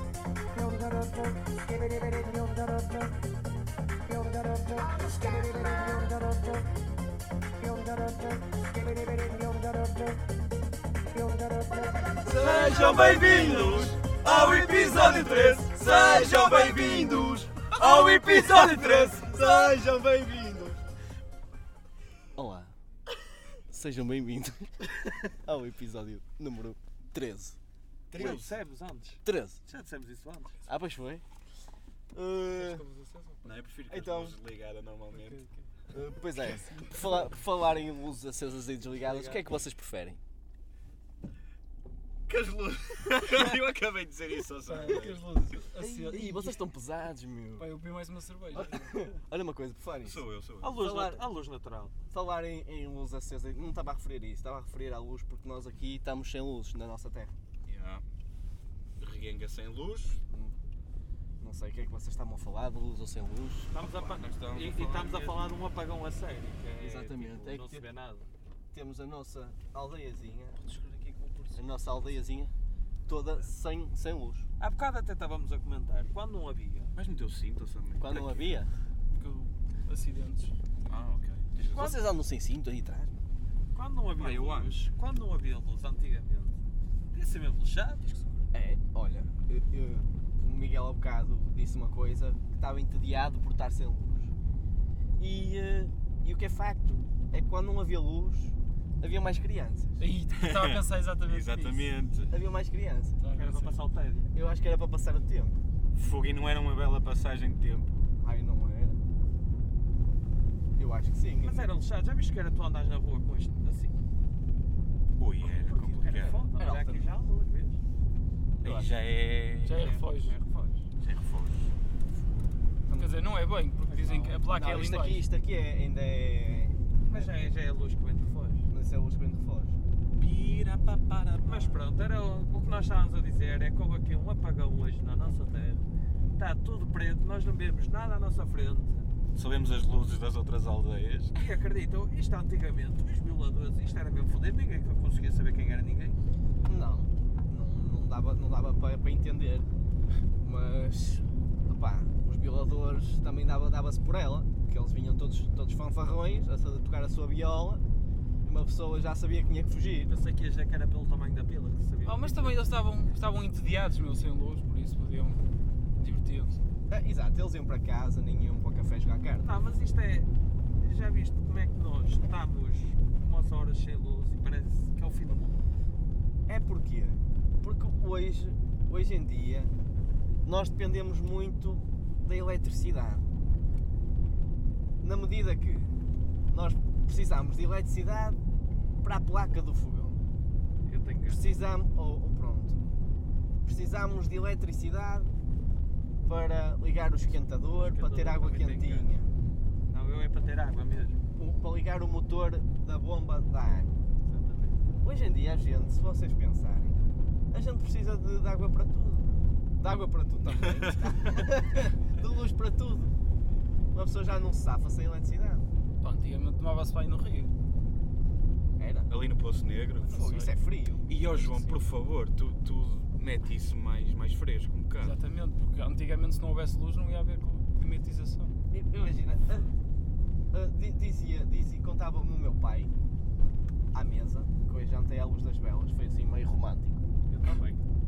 man. Sejam bem-vindos ao episódio 13. Sejam bem-vindos ao episódio 13. Sejam bem-vindos. Olá, sejam bem-vindos ao episódio número 13. Não dissemos antes. 13? Já dissemos isso antes. Ah, pois foi. Uh, Não, eu prefiro que Então. então... desligada normalmente. uh, pois é, por falar, por falar em luzes acesas e desligadas, o que é que vocês preferem? Que as luzes. eu acabei de dizer isso ao som. Que as luzes. Ih, vocês estão pesados, meu. Pai, eu bebi mais uma cerveja. Olha uma coisa, por falar nisso. Sou eu, sou A eu. luz, Falar- nat- à luz natural. Falar em, em luz acesa, não estava a referir a isso, estava a referir à luz porque nós aqui estamos sem luz na nossa terra. Yeah. Reguenga sem luz. Não sei o que é que vocês estavam a falar, de luz ou sem luz. Estamos a, Opa, pa- nós estamos e, a e falar estamos a mesmo. falar de um apagão a sério. que é, Exatamente, tipo, é que não se tipo- vê nada. Temos a nossa aldeiazinha, a nossa aldeiazinha toda sem, sem luz. Há bocado até estávamos a comentar. Quando não havia. Vais meter o cinto ou something? Quando não havia. acidentes. Ah, ok. Tens razão. Vocês andam sem cinto aí atrás? Quando não havia Ah, eu luz. acho. Quando não havia luz antigamente. Podia ser mesmo lixado. É, olha, eu- eu- o Miguel há bocado disse uma coisa que estava entediado por estar sem luz. E, eh, e o que é facto é que quando não havia luz, havia mais crianças. Aí, estava a pensar exatamente. nisso. Exatamente. Havia mais crianças. Estava a Era para pensar. passar o tédio. Eu acho que era para passar o tempo. Fogo e não era uma bela passagem de tempo. Ai, não era? Eu acho que sim. Mas é, era lixado. Já viste que era tu andares na rua com isto assim? Ui, Porque era era complicado. foda. Era Olha aqui altamente. já há luz mesmo. Aí já é. Já é refógio. É refógio. Já é reforço. Quer dizer, não é bem, porque dizem que a placa é Não, ali isto aqui, embaixo. isto aqui é- ainda é. Mas já é, já é a luz que vem de foge. Mas é luz que vem de foz. Pira, pa, para, pa. Mas pronto, era o, o que nós estávamos a dizer é que houve aqui um apagão hoje na nossa terra. Está tudo preto, nós não vemos nada à nossa frente. Sabemos as luzes das outras aldeias. E acreditam, isto antigamente, os violadores, isto era mesmo foder, ninguém que conseguia saber quem era ninguém. Não, não, não dava, não dava para, para entender. Mas, opá, os violadores também dava- dava-se por ela, porque eles vinham todos, todos fanfarrões a sa- tocar a sua viola e uma pessoa já sabia que tinha que fugir. Eu sei que já que era pelo tamanho da pila que sabia. Oh, mas também eles estavam, estavam entediados, meu, sem luz, por isso podiam divertir-se. Ah, exato, eles iam para casa, nem iam para o café jogar carta. Não, mas isto é. Já viste como é que nós estamos umas horas sem luz e parece que é o fim do mundo. É porquê? Porque hoje, hoje em dia, nós dependemos muito da eletricidade. Na medida que nós precisamos de eletricidade para a placa do fogão. Eu tenho que. Precisamos, ou, ou pronto, precisamos de eletricidade para ligar o esquentador, O para ter esquentador água também tem quentinha, Não, eu é para ter água mesmo. o- para ligar o motor da bomba da água. Exatamente. Hoje em dia, a gente, se vocês pensarem, a gente precisa de, de água para tudo. De água para tudo também. de luz para tudo. Uma pessoa já não se safa sem eletricidade. Pá, antigamente tomava-se banho no rio. Era. Ali no Poço Negro. Fogo, isso é frio. E ó João, por favor, tu, tu mete isso mais, mais fresco É. um bocado. Exatamente, porque antigamente se não houvesse luz não ia haver cli- climatização. Imagina, ah, ah, di- dizia, dizia contava-me o meu pai, à mesa, que hoje jantei à luz das velas, foi assim meio romântico. Eu também.